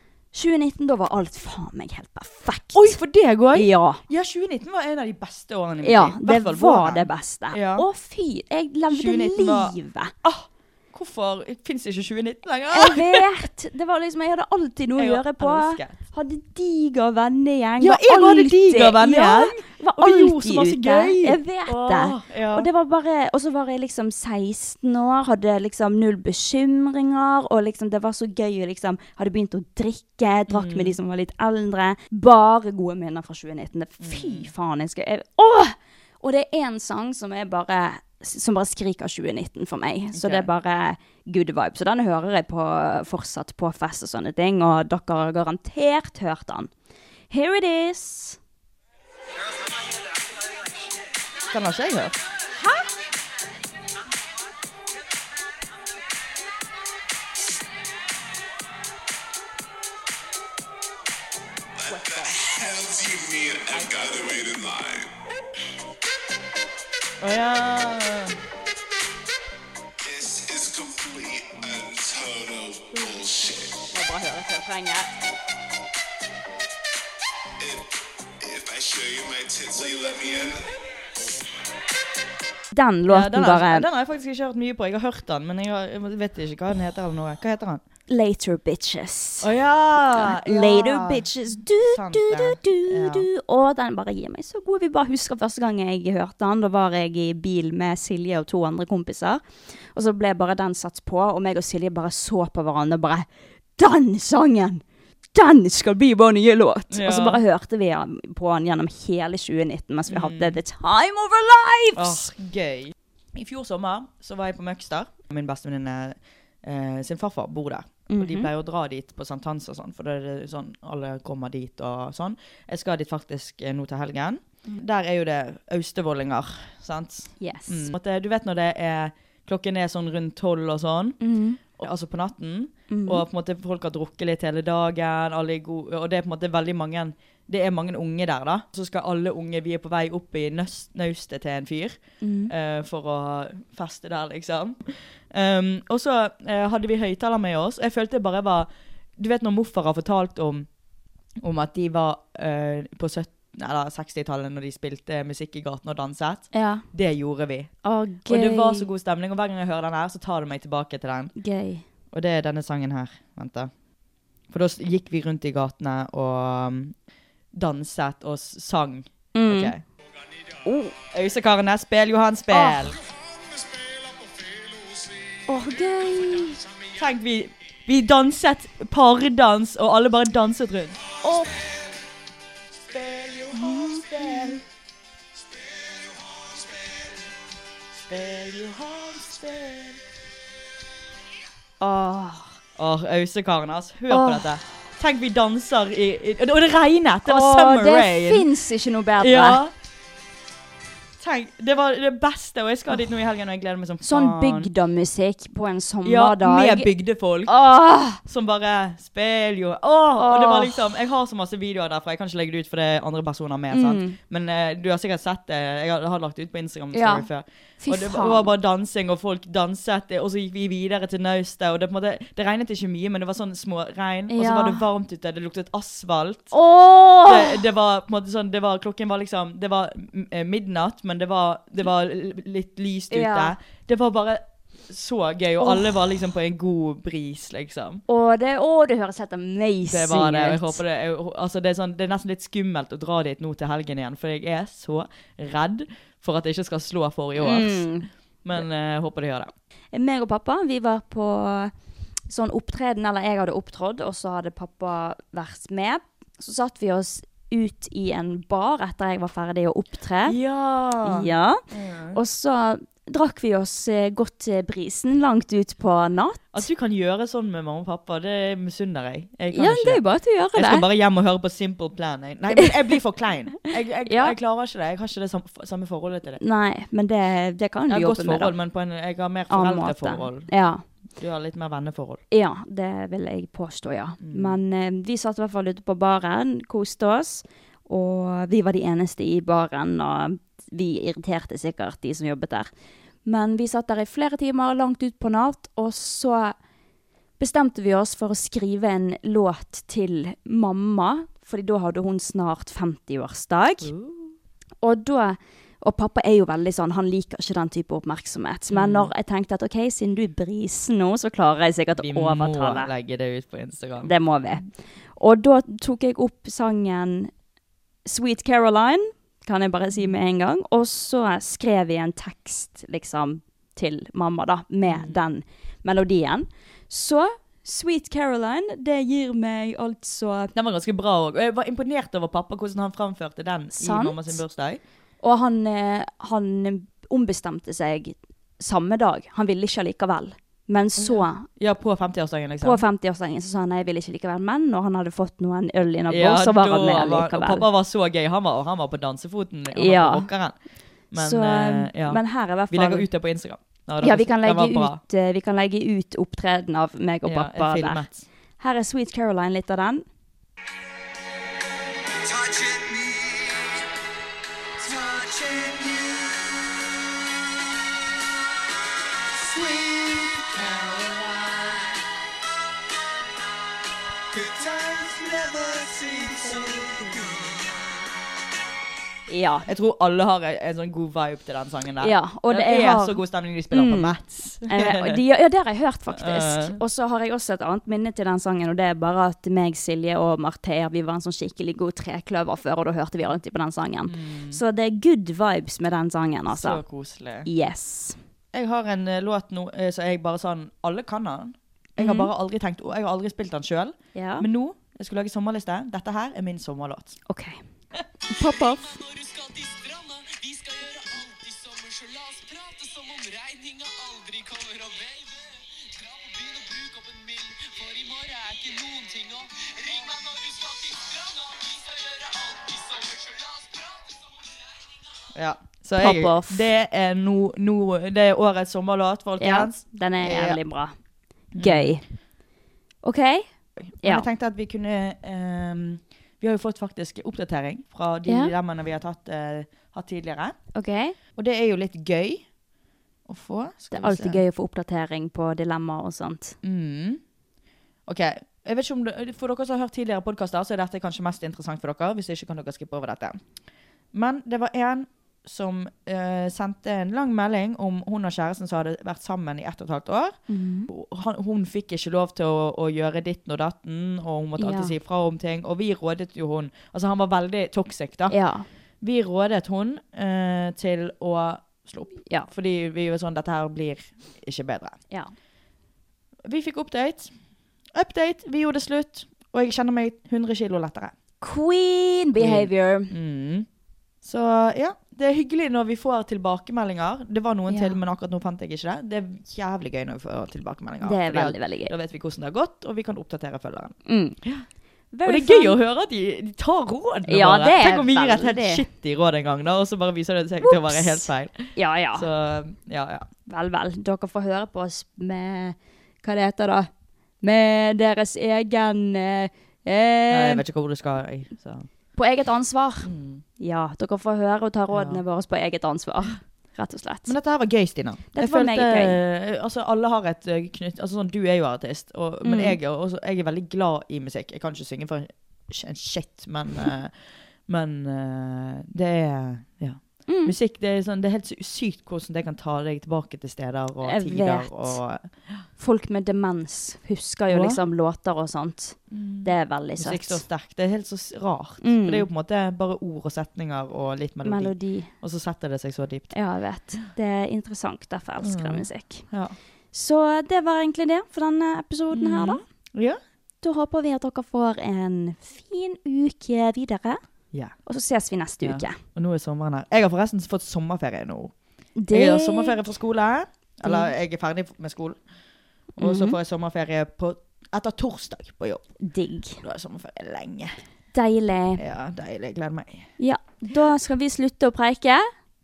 2019, da var alt faen meg helt perfekt. Oi, for deg òg? Ja, Ja, 2019 var en av de beste årene i mitt ja liv. I det hvert fall var våren. det beste. Ja. Å fy, jeg levde 2019 var- livet. Ah, hvorfor fins ikke 2019 Jeg lenger? vet! Det var liksom, Jeg hadde alltid noe å Jeg gjøre på. elsket. Hadde diger vennegjeng. Ja, var jeg hadde alltid- diger vennegjeng. Ja, var Og vi gjorde så alltid masse ute. gøy. Jeg vet det. Åh, ja. Og det var bare, og så var jeg liksom 16 år, hadde liksom null bekymringer, og liksom det var så gøy å liksom Hadde begynt å drikke, drakk Mm. med de som var litt eldre. Bare gode minner fra Mm. 2019. Det- Fy faen, jeg skal jeg, Åh! Og det er én sang som er bare som bare skriker 2019 for meg. Så det er bare good vibe. Så den hører jeg på, fortsatt på fest og sånne ting, og dere har garantert hørt den. Here it is. Den har ikke jeg hørt. Å ja. Må bare høre refrenget. If I show you my tits, will you let me in? Den Ja, låten den, har, bare den har jeg faktisk ikke hørt mye på. Jeg har hørt den, men jeg, har, jeg vet ikke hva den heter. eller noe. Hva heter den? Later Bitches. Å ja! ja. Later Bitches. Du, Sant du, du, det. du, Ja. du. Og den bare gir meg så god. Vi bare husker første gang jeg hørte den. Da var jeg i bil med Silje og to andre kompiser. Og så ble bare den satt på, og meg og Silje bare så på hverandre og bare Den sangen! Den skal bli vår nye låt! Ja. Og så bare hørte vi på den gjennom hele 2019 mens vi hadde The Time of Our Lives! Mm. Åh, gøy. I fjor sommer så var jeg på Møgster. Min bestevenninne eh, sin farfar bor der. Og de pleier å dra dit på sankthans og sånn, for da er det sånn alle kommer dit og sånn. Jeg skal dit faktisk eh, nå til helgen. Der er jo det austevollinger, sant. Yes. Mm. At, eh, du vet når det er klokken er sånn rundt tolv og sånn, og, altså på natten, og på en måte folk har drukket litt hele dagen, alle er gode, og det er på en måte veldig mange det er mange unge der, da. Så skal alle unge Vi er på vei opp i nøs- naustet til en fyr eh, for å feste der, liksom. Um, og så eh, hadde vi høyttaler med oss, og jeg følte jeg bare var Du vet når morfar har fortalt om om at de var eh, på 17 eller 60-tallet når de spilte musikk i gaten og danset. Ja. Det gjorde vi. Å, gøy. Og det var så god stemning, og hver gang jeg hører den her, så tar det meg tilbake til den. Gøy. Og det er denne sangen her. Vent, da. For da s- gikk vi rundt i gatene og um, danset og s- sang. Mm. Ok. Oh, Øysekarene, spill Johan, spill! Å, gøy. Tenk, vi, vi danset pardans, og alle bare danset rundt. Åh. Åh, Øysekarene, altså. Hør Åh. på dette. Tenk, vi danser i, i Og det regnet! Det var Åh, summer det rain. fins ikke noe bedre. Ja. Tenk, det var det beste, og jeg skal dit nå i helgen, og jeg gleder meg som Sånn faen. bygdamusikk på en Ja, sommerdag. med bygdefolk Åh, som bare spiller jo Åh, Og det var Åh. liksom Jeg har så masse videoer derfra, jeg kan ikke legge det ut for det er andre personer med, sant. Mm. Men eh, du har sikkert sett det, jeg har, har lagt det ut på Instagram story Ja. før. fy og det faen. var bare dansing, og folk danset, og så gikk vi videre til naustet, og det på en måte Det regnet ikke mye, men det var sånn småregn, og så Ja. var det varmt ute, det luktet asfalt. Åh! det, det var på en måte sånn det var, Klokken var liksom Det var mm, eh, midnatt, men det var, det var l- litt lyst ute. Ja. Det var bare så gøy, og alle var liksom på en god bris, liksom. Åh, det, åh, det høres helt amazing Det var det. og Jeg ut. håper det, jeg, hå- altså det, er sånn, det er nesten litt skummelt å dra dit nå til helgen igjen, for jeg er så redd for at jeg ikke skal slå forrige års. Mm. Men eh, jeg håper det gjør det. Meg og pappa, vi var på sånn opptreden, eller jeg hadde opptrådt, og så hadde pappa vært med. Så satt vi oss ut i en bar etter jeg var ferdig å opptre. Ja! Mm. Ja. Og så drakk vi oss eh, godt eh, brisen langt ut på natt. At du kan gjøre sånn med mamma og pappa, det misunner jeg. jeg kan Ja, ikke det er jo bare til å gjøre det. Jeg skal bare hjem og høre på Simple Plan. Jeg. Nei, men jeg blir for klein. Jeg, jeg, Ja. jeg klarer ikke det. Jeg har ikke det sam samme forholdet til det. Nei, men det, det kan Jeg du har godt jobbe med. da. forhold, men på en, jeg har mer Annen foreldreforhold. måte. Ja. Du har litt mer venneforhold. Mm. ja, det vil jeg påstå, ja. Men eh, vi satt i hvert fall ute på baren, koste oss. Og vi var de eneste i baren, og vi irriterte sikkert de som jobbet der. Men vi satt der i flere timer, langt ut på natt, og så bestemte vi oss for å skrive en låt til mamma, fordi da hadde hun snart 50-årsdag. Uh. Og da og pappa er jo veldig sånn, han liker ikke den type oppmerksomhet. Men Mm. når jeg tenkte at ok, siden du er brisen nå, så klarer jeg sikkert Vi å overtale. må legge det ut på Instagram. Det må vi. Og da tok jeg opp sangen Sweet Caroline, kan jeg bare si med en gang. Og så skrev jeg en tekst, liksom, til mamma, da, med Mm. den melodien. Så Sweet Caroline, det gir meg altså Den var ganske bra òg. Og jeg var imponert over pappa, hvordan han framførte den Sant. i mamma sin bursdag. Og han, eh, han ombestemte seg samme dag. Han ville ikke allikevel. Men så, Ja, på 50-årsdagen, liksom. på 50-årsdagen, så sa han nei, jeg vil ikke likevel. Men når han hadde fått noen øl innabords, ja, så var da han med var- Og allikevel. pappa var så gøy. Han var, og han var på dansefoten. Han Ja. var på rockeren. Men, så, eh, ja. men her er i hvert vi fall legger ut det på Instagram. Ja, Ja, vi kan, den var legge bra. ut, eh, vi kan legge ut opptreden av meg og Ja, pappa jeg der. filmet. Her er Sweet Caroline litt av den. Ja. Jeg tror alle har en, en sånn god vibe til den sangen der. Ja, og den det- jeg er har- så god stemning de spiller Mm. på Mats. Eh, og de, ja, det har jeg hørt, faktisk. Eh. Og så har jeg også et annet minne til den sangen, og det er bare at meg, Silje og Marthea, vi var en sånn skikkelig god trekløver før, og da hørte vi alltid på den sangen. Så det er good vibes med den sangen, Mm. Så altså. koselig. Yes. Jeg har en eh, låt nå eh, så jeg bare sånn Alle kan den. Jeg har bare aldri tenkt Jeg har aldri spilt den sjøl. Mhm. Ja. Men nå, jeg skulle lage sommerliste. Dette her er min sommerlåt. OK. Pop off. Ja. Så jeg, Pop off. det er nå nå- Det er årets sommerlåt, Ja, folkens. den er Ja. Mm. jævlig bra. Gøy. OK? Men Ja. jeg tenkte at vi kunne ehm, Vi har jo fått faktisk oppdatering fra de Ja. dilemmaene vi har tatt, eh, hatt tidligere. OK? Og det er jo litt gøy å få. Det er alltid gøy å få oppdatering på dilemmaer og sånt. Mm. Ok, jeg vet ikke om det, For dere som har hørt tidligere podkaster, så er dette kanskje mest interessant for dere. Hvis ikke kan dere skippe over dette. Men det var en som eh, sendte en lang melding om hun og kjæresten som hadde vært sammen i ett og et halvt år. Mhm. Han, hun fikk ikke lov til å, å gjøre ditten og datten, og hun Ja. måtte alltid si fra om ting. Og vi rådet jo hun Altså, han var veldig toxic, da. Ja. Vi rådet hun eh, til å slå opp. Ja. Fordi vi var sånn Dette her blir ikke bedre. Ja. Vi fikk update. Update, vi gjorde det slutt. Og jeg kjenner meg 100 kilo lettere. Queen behavior. Så ja, det er hyggelig når vi får tilbakemeldinger. Det var noen Ja. til, men akkurat nå fant jeg ikke det. Det er jævlig gøy når vi får tilbakemeldinger. Det er fordi at veldig, veldig gøy. Da vet vi hvordan det har gått, og vi kan oppdatere følgeren. Mm. og det er gøy å høre at de, de tar rådene Ja, våre. det er Tenk om vi gir et helt veldig- shitty råd en gang, da, og så bare viser det seg til å være Ops. helt feil. Ja, ja. Så ja, ja. Vel, vel. Dere får høre på oss med Hva det heter da? Med deres egen eh, Jeg eh, vet ikke hvor du skal. jeg, Så. Mm. På eget ansvar. Ja. Dere får høre og ta rådene våre på eget ansvar. Rett og slett. Men dette her var gøy, Stina. Dette var meget gøy. Altså, alle har et eh, knytt... Altså, sånn, du er jo artist, og, men Mm. jeg, er også, jeg er veldig glad i musikk. Jeg kan ikke synge for en, sh- en shit, men, eh, men eh, det er ja. Mm. Musikk det er, sånn, det er helt sy- sykt hvordan det kan ta deg tilbake til steder og Jeg tider. vet. Og Folk med demens husker jo Hva? liksom låter og sånt. Det er veldig Mm. musikk så søtt. sterkt. Det er helt så s- rart. Mm. For det er jo på en måte bare ord og setninger og litt melodi. Melodi. Og så setter det seg så dypt. Mm. Ja, jeg vet. Det er interessant. Derfor elsker jeg musikk. Ja. Så det var egentlig det for denne episoden her, da. Mm. Ja. Da håper vi at dere får en fin uke videre. Ja. Og så ses vi neste Ja. uke. Og nå er sommeren her. Jeg har forresten fått sommerferie nå. Det Jeg har sommerferie fra skole. Eller jeg er ferdig med skolen. Mhm. Og så får jeg sommerferie på, etter torsdag på jobb. digg. Da er sommerferie lenge. Deilig. Ja, deilig. Gleder meg. Ja, da skal vi slutte å preike.